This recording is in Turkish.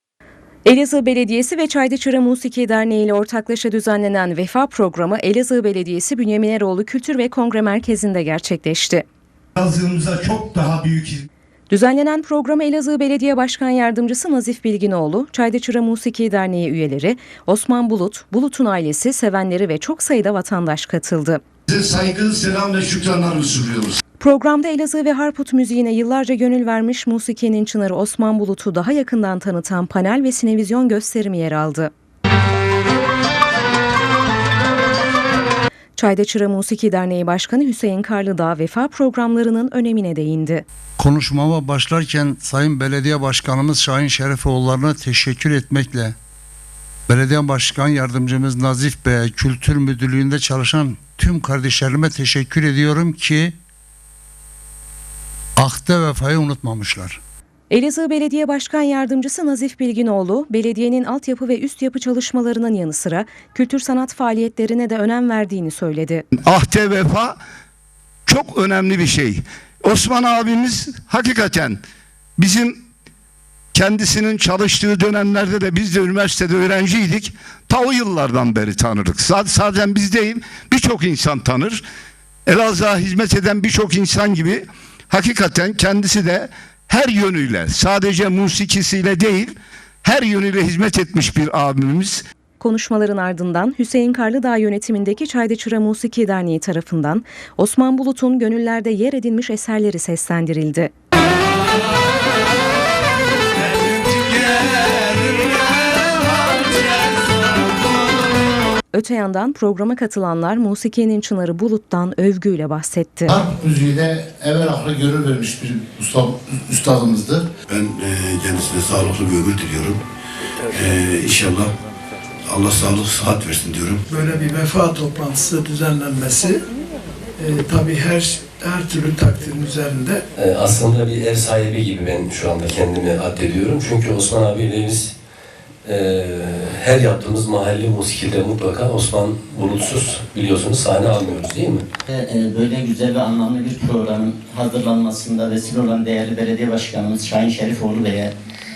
Elazığ Belediyesi ve Çaydıçıra Musiki Derneği ile ortaklaşa düzenlenen Vefa programı Elazığ Belediyesi Bünyamin Eroğlu Kültür ve Kongre Merkezi'nde gerçekleşti. Yazığımıza çok daha büyük Düzenlenen programa Elazığ Belediye Başkan Yardımcısı Nazif Bilginoğlu, Çaydıçıra Musiki Derneği üyeleri, Osman Bulut, Bulut'un ailesi, sevenleri ve çok sayıda vatandaş katıldı. Size saygı, selam ve şükranlarımı sunuyoruz. Programda Elazığ ve Harput müziğine yıllarca gönül vermiş musikinin çınarı Osman Bulut'u daha yakından tanıtan panel ve sinevizyon gösterimi yer aldı. Çaydaçıra Musiki Derneği Başkanı Hüseyin Karlıdağ vefa programlarının önemine değindi. Konuşmama başlarken Sayın Belediye Başkanımız Şahin Şerifoğulları'na teşekkür etmekle Belediye Başkan Yardımcımız Nazif Bey'e Kültür Müdürlüğü'nde çalışan tüm kardeşlerime teşekkür ediyorum ki ahde vefayı unutmamışlar. Elazığ Belediye Başkan Yardımcısı Nazif Bilginoğlu, belediyenin altyapı ve üst yapı çalışmalarının yanı sıra kültür sanat faaliyetlerine de önem verdiğini söyledi. Ahde vefa çok önemli bir şey. Osman abimiz hakikaten bizim kendisinin çalıştığı dönemlerde de biz de üniversitede öğrenciydik. Ta o yıllardan beri tanırdık. Sadece, sadece biz değil birçok insan tanır. Elazığ'a hizmet eden birçok insan gibi hakikaten kendisi de her yönüyle sadece musikisiyle değil her yönüyle hizmet etmiş bir abimiz. Konuşmaların ardından Hüseyin Karlıdağ yönetimindeki Çaydıçıra Musiki Derneği tarafından Osman Bulut'un gönüllerde yer edinmiş eserleri seslendirildi. Öte yandan programa katılanlar musikinin çınarı Bulut'tan övgüyle bahsetti. Harp müziğine evvel akla gönül vermiş bir usta, üstadımızdır. Ben e, kendisine sağlıklı bir ömür diliyorum. E, inşallah Allah sağlık sıhhat versin diyorum. böyle bir vefa toplantısı düzenlenmesi e, tabii her her türlü takdirin üzerinde Ee, aslında bir ev sahibi gibi ben şu anda kendimi addediyorum. Çünkü Osman abiyle biz e, her yaptığımız mahalli musikide mutlaka Osman Bulutsuz biliyorsunuz sahne almıyoruz değil mi? E, Böyle güzel ve anlamlı bir programın hazırlanmasında vesile olan değerli belediye başkanımız Şahin Şerifoğlu Bey'e